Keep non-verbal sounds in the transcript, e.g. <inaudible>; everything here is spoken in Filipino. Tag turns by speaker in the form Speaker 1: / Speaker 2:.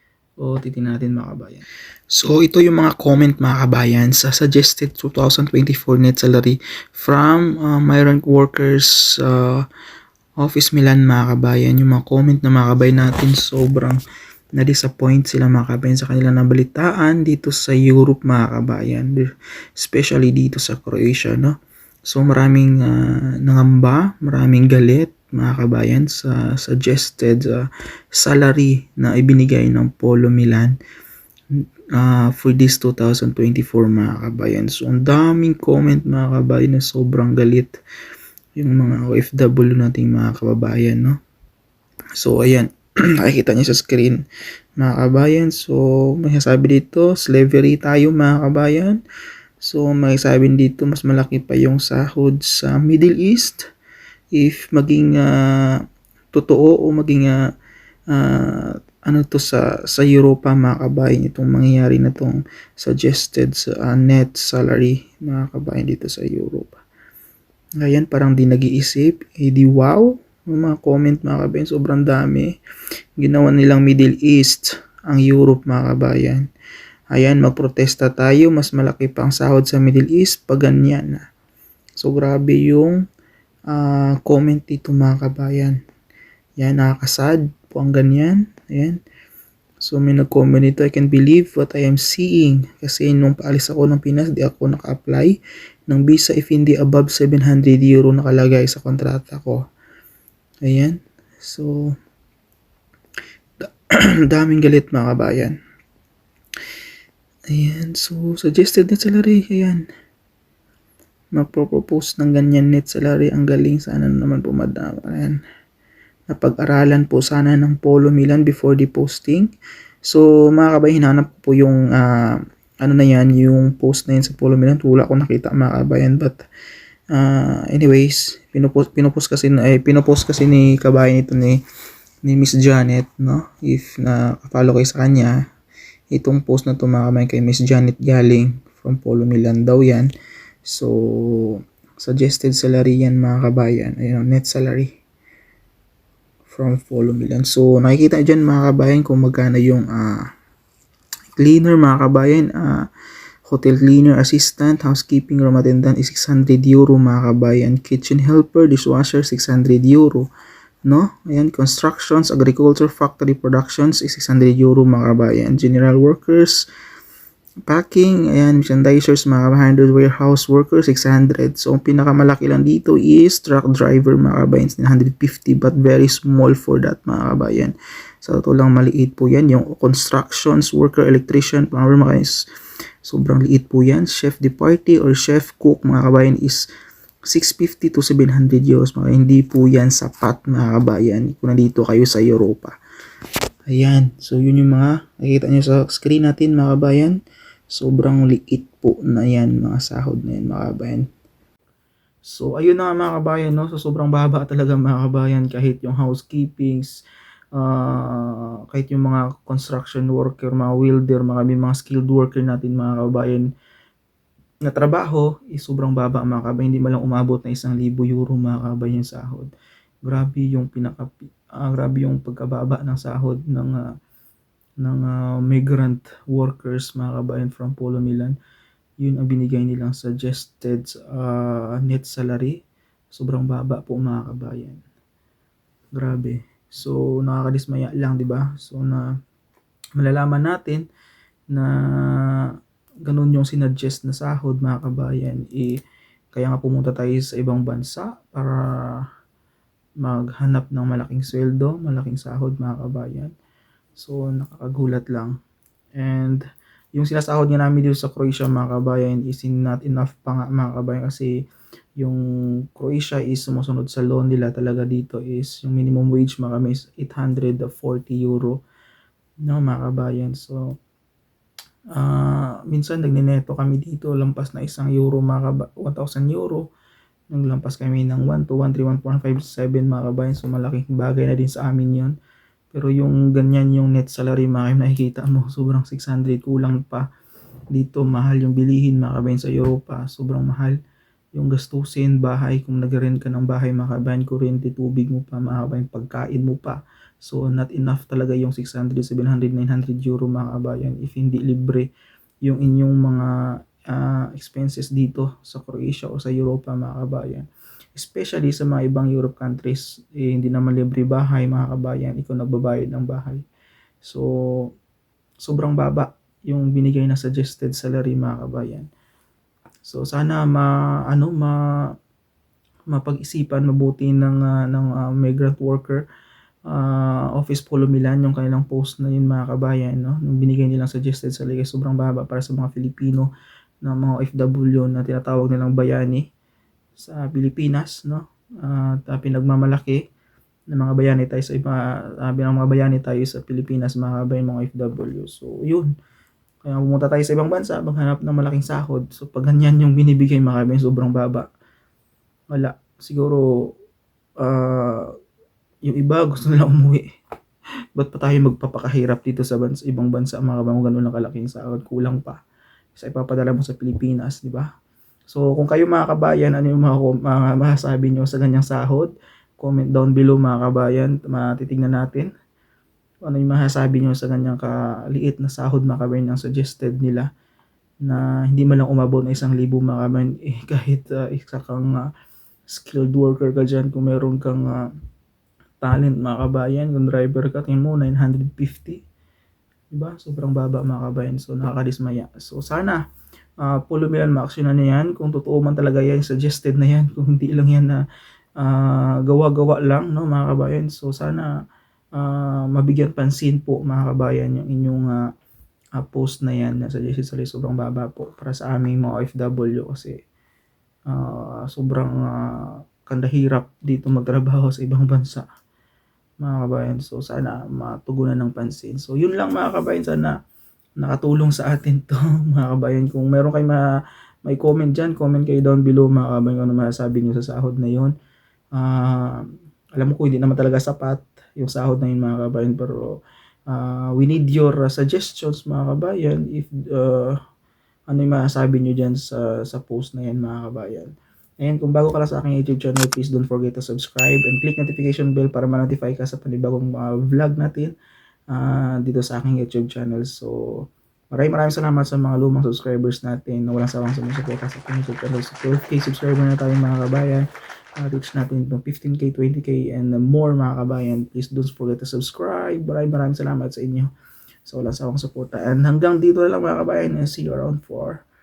Speaker 1: O, titingnan natin mga kabayan. So, ito yung mga comment mga kabayan sa suggested 2024 net salary from uh, migrant workers uh, Office Milan mga kabayan. Yung mga comment na mga kabayan natin sobrang na-disappoint sila mga kabayan sa kanilang nabalitaan dito sa Europe mga kabayan. Especially dito sa Croatia, no? So maraming uh, nangamba, maraming galit mga kabayan sa suggested uh, salary na ibinigay ng Polo Milan uh, for this 2024 mga kabayan. So, ang daming comment mga kabayan na sobrang galit yung mga OFW nating mga kababayan, no? So, ayan. <clears throat> Nakikita niyo sa screen mga kabayan. So, may sabi dito, slavery tayo mga kabayan. So, may sabi dito, mas malaki pa yung sahod sa Middle East if maging ah, totoo o maging ah, ah, ano to sa sa Europa mga kabayan itong mangyayari na tong suggested sa ah, net salary mga kabayan dito sa Europa. Ayan, parang di nag-iisip. Eh di wow, yung mga comment mga kabayan, sobrang dami. Ginawa nilang Middle East ang Europe mga kabayan. Ayan, magprotesta tayo, mas malaki pa ang sahod sa Middle East pag ganyan. So grabe yung ah, comment dito mga kabayan. Yan, nakakasad po ang ganyan. Ayan. So may nag-comment dito, I can believe what I am seeing. Kasi nung paalis ako ng Pinas, di ako naka-apply ng visa if hindi above 700 euro nakalagay sa kontrata ko. Ayan. So, da- <clears throat> daming galit mga kabayan. Ayan. So, suggested net salary. Ayan. Magpropose ng ganyan net salary. Ang galing. Sana naman po madam. Ayan. Napag-aralan po sana ng Polo Milan before the posting. So, mga kabayan, hinanap po yung ah, ano na yan, yung post na yun sa Polo Milan. Wala ko nakita mga kabayan. But, ah, anyways, pinupost, pinupost kasi, eh, pinupost kasi ni kabayan ito ni, ni Miss Janet, no? If na follow kayo sa kanya, itong post na to mga kabayan kay Miss Janet galing from Polo Milan daw yan. So, suggested salary yan mga kabayan. Ayun, net salary. from Polo Milan. So, nakikita dyan mga kabayan kung magkano yung ah, cleaner mga kabayan. ah, hotel cleaner, assistant, housekeeping, room attendant is 600 euro mga kabayan. Kitchen helper, dishwasher, 600 euro. No? Ayan, constructions, agriculture, factory productions is 600 euro mga kabayan. General workers, packing, ayan, merchandisers, mga handlers, warehouse workers, 600. So, ang pinakamalaki lang dito is truck driver, mga kabayan, 950 but very small for that, mga kabayan. So, ito lang maliit po yan. Yung constructions, worker, electrician, plumber, mga kabayan, sobrang liit po yan. Chef de party or chef cook, mga kabayan, is 650 to 700 euros, mga kabayan. Hindi po yan sapat, mga kabayan, kung nandito kayo sa Europa. Ayan. So, yun yung mga nakikita nyo sa screen natin, mga kabayan. Sobrang liit po na yan, mga sahod na yan, mga kabayan. So, ayun na nga mga kabayan, no? So, sobrang baba talaga mga kabayan kahit yung housekeepings, ah, kahit yung mga construction worker, mga welder, mga, may mga skilled worker natin mga kabayan na trabaho is sobrang baba mga kabayan. Hindi man lang umabot na isang libo euro mga kabayan sahod. Grabe yung pinaka, ah, grabe yung pagkababa ng sahod ng ah, ng ah, migrant workers mga kabayan from Polo Milan yun ang binigay nilang suggested uh, net salary. Sobrang baba po mga kabayan. Grabe. So, nakakadismaya lang, di ba? So, na malalaman natin na ganun yung sinuggest na sahod mga kabayan. Eh, kaya nga pumunta tayo sa ibang bansa para maghanap ng malaking sweldo, malaking sahod mga kabayan. So, nakakagulat lang. And, yung sinasahod nga namin dito sa Croatia mga kabayan is not enough pa nga mga kabayan kasi yung Croatia is sumusunod sa law nila talaga dito is yung minimum wage mga kabayan is 840 euro no mga kabayan. So uh, minsan nagnineto kami dito lampas na isang euro mga kabayan 1,000 euro. Naglampas kami ng 1 to 1, 3, 1, 4, 5, 7 mga kabayan. So malaking bagay na din sa amin yon pero yung ganyan yung net salary mga nakikita mo, sobrang 600 kulang pa. Dito mahal yung bilihin mga kabayan sa Europa, sobrang mahal. Yung gastusin, bahay, kung nag-rent ka ng bahay mga kabayan, kuryente, tubig mo pa mga kabayan, pagkain mo pa. So not enough talaga yung 600, 700, 900 euro mga kabayan if hindi libre yung inyong mga uh, expenses dito sa Croatia o sa Europa mga kabayan especially sa mga ibang Europe countries, eh, hindi naman libre bahay mga kabayan, ikaw nagbabayad ng bahay. So, sobrang baba yung binigay na suggested salary mga kabayan. So, sana ma, ano, ma, mapag-isipan mabuti ng, uh, ng uh, migrant worker uh, Office Polo Milan yung kanilang post na yun mga kabayan no nung binigay nilang suggested salary sobrang baba para sa mga Filipino na mga OFW na tinatawag nilang bayani sa Pilipinas, no? At uh, pinagmamalaki ng mga bayani tayo sa iba, sabi ng mga bayani tayo sa Pilipinas, mga kabayan, mga FW. So, yun. Kaya pumunta tayo sa ibang bansa, maghanap ng malaking sahod. So, pag ganyan yung binibigay mga kabayan, sobrang baba. Wala. Siguro, uh, yung iba gusto nila umuwi. Ba't pa tayo magpapakahirap dito sa bansa, ibang bansa, mga kabayan, ganun lang kalaking sahod, kulang pa. Sa ipapadala mo sa Pilipinas, di ba? So, kung kayo mga kabayan, ano yung mga, mga masasabi nyo sa ganyang sahod? Comment down below mga kabayan, matitignan natin. Ano yung masasabi nyo sa ganyang kaliit na sahod mga kabayan ng suggested nila na hindi man lang umabot na isang libo mga kabayan, <laughs> eh, kahit uh, isa kang uh, skilled worker ka dyan, kung meron kang uh, talent mga kabayan, kung driver ka, tingin mo 950. Diba? Sobrang baba mga kabayan. So, nakakadismaya. So, sana uh, Polo Milan Max. Yun na yan. Kung totoo man talaga yan suggested na yan. Kung hindi lang yan na uh, gawa-gawa lang no mga kabayan. So sana uh, mabigyan pansin po mga kabayan yung inyong uh, uh, post na yan na suggested sa sobrang baba po para sa aming mga OFW kasi uh, sobrang uh, kandahirap dito magtrabaho sa ibang bansa mga kabayan. So sana matugunan ng pansin. So yun lang mga kabayan. Sana nakatulong sa atin to <laughs> mga kabayan. Kung meron kayo ma may comment dyan, comment kayo down below mga kabayan kung ano masasabi nyo sa sahod na yun. Uh, alam mo ko hindi naman talaga sapat yung sahod na yun mga kabayan pero uh, we need your uh, suggestions mga kabayan if uh, ano yung masasabi nyo dyan sa, sa post na yan mga kabayan. And kung bago ka lang sa aking YouTube channel, please don't forget to subscribe and click notification bell para ma-notify ka sa panibagong mga vlog natin ah, dito sa aking YouTube channel. So, maraming maraming salamat sa mga lumang subscribers natin na walang sawang sumusuporta sa aking YouTube channel. So, 12k subscriber na tayo mga kabayan. Uh, reach natin itong 15k, 20k and more mga kabayan. Please don't forget to subscribe. Maraming maraming salamat sa inyo sa walang sawang suporta. And hanggang dito na lang mga kabayan. And see you around for